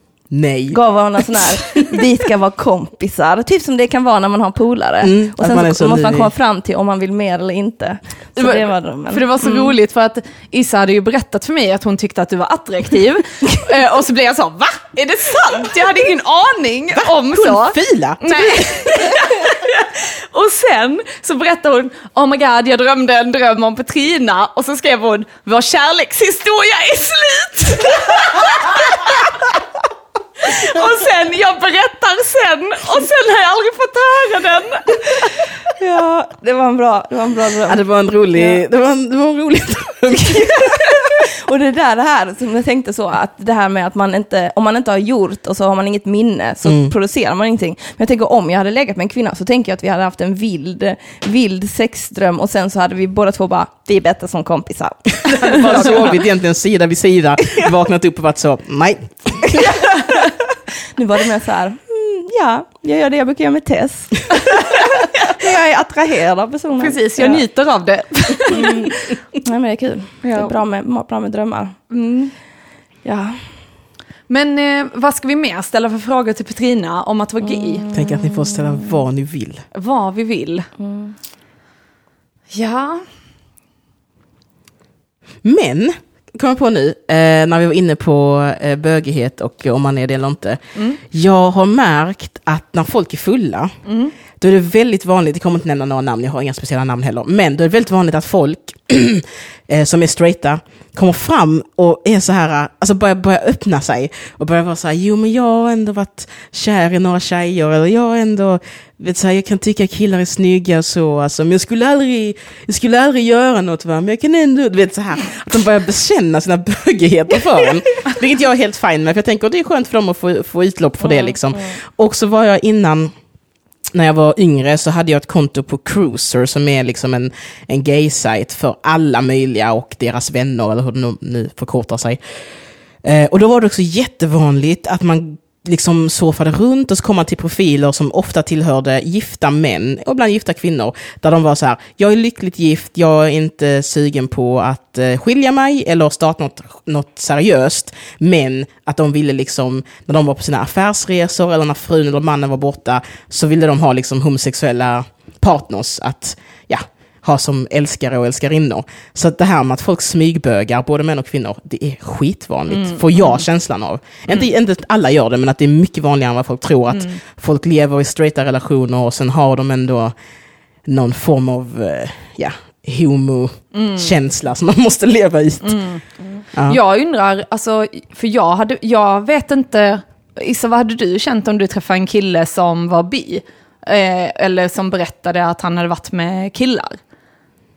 Nej. gav varandra sån här, vi ska vara kompisar. Typ som det kan vara när man har polare. Mm, och sen man så, så måste man komma fram till om man vill mer eller inte. Så Det var- det var drömmen. För det var så roligt för att Issa hade ju berättat för mig att hon tyckte att du var attraktiv. Eh, och så blev jag så, va? Är det sant? Jag hade ingen aning om så. Hon fila. Nej. och sen så berättade hon, oh my god, jag drömde en dröm om Petrina. Och så skrev hon, vår kärlekshistoria är slut. Och sen, jag berättar sen, och sen har jag aldrig fått höra den. Ja, det var en bra, det var en bra dröm. Ja, det var en rolig, det var en, det var en rolig dröm. Och det där det här som jag tänkte så, att det här med att man inte, om man inte har gjort och så har man inget minne så Mm. producerar man ingenting. Men jag tänker om jag hade legat med en kvinna så tänker jag att vi hade haft en vild, vild sexdröm och sen så hade vi båda två bara, vi är bättre som kompisar. Bara sovit egentligen sida vid sida, vaknat upp och varit så, nej. Nu var det mer så här, mm, ja, jag gör det jag brukar göra med Tess. jag är attraherad av personen. Precis, jag ja. njuter av det. Nej men det är kul. Det är bra med, bra med drömmar. Mm. Ja. Men eh, vad ska vi mer ställa för frågor till Petrina om att vara gay? Tänk att ni får ställa vad ni vill. Vad vi vill. Ja. Men, kom jag på nu, eh, när vi var inne på eh, bögighet och om man är det eller inte. Jag har märkt att när folk är fulla, då är det väldigt vanligt, jag kommer inte nämna några namn, jag har inga speciella namn heller, men då är det väldigt vanligt att folk eh, som är straighta kommer fram och är så här, alltså börjar, börjar öppna sig och börjar vara så här, jo men jag har ändå varit kär i några tjejer, eller jag har ändå, vet så här, jag kan tycka killar är snygga och så, alltså, men jag skulle aldrig, jag skulle aldrig göra något va, men jag kan ändå, du vet så här, att de börjar bekänna sina bögigheter för en. Vilket jag är helt fine med, för jag tänker att det är skönt för dem att få, få utlopp för det liksom. Och så var jag innan, när jag var yngre så hade jag ett konto på Cruiser som är liksom en, en gay-sajt för alla möjliga och deras vänner, eller hur det nu, förkortar sig. Eh, och då var det också jättevanligt att man liksom surfade runt och så kom man till profiler som ofta tillhörde gifta män och ibland gifta kvinnor. Där de var så här, jag är lyckligt gift, jag är inte sugen på att eh, skilja mig eller starta något, något seriöst. Men att de ville liksom, när de var på sina affärsresor eller när frun eller mannen var borta, så ville de ha liksom homosexuella partners att, ja, ha som älskare och älskarinnor. Så det här med att folk smygbögar, både män och kvinnor, det är skitvanligt, får jag känslan av. Inte, inte att alla gör det, men att det är mycket vanligare än vad folk tror. Att folk lever i straighta relationer och sen har de ändå någon form av eh, ja, homo-känsla som man måste leva ut. Ja. Jag undrar, alltså, för jag, hade, jag vet inte, Issa vad hade du känt om du träffade en kille som var bi? Eh, eller som berättade att han hade varit med killar?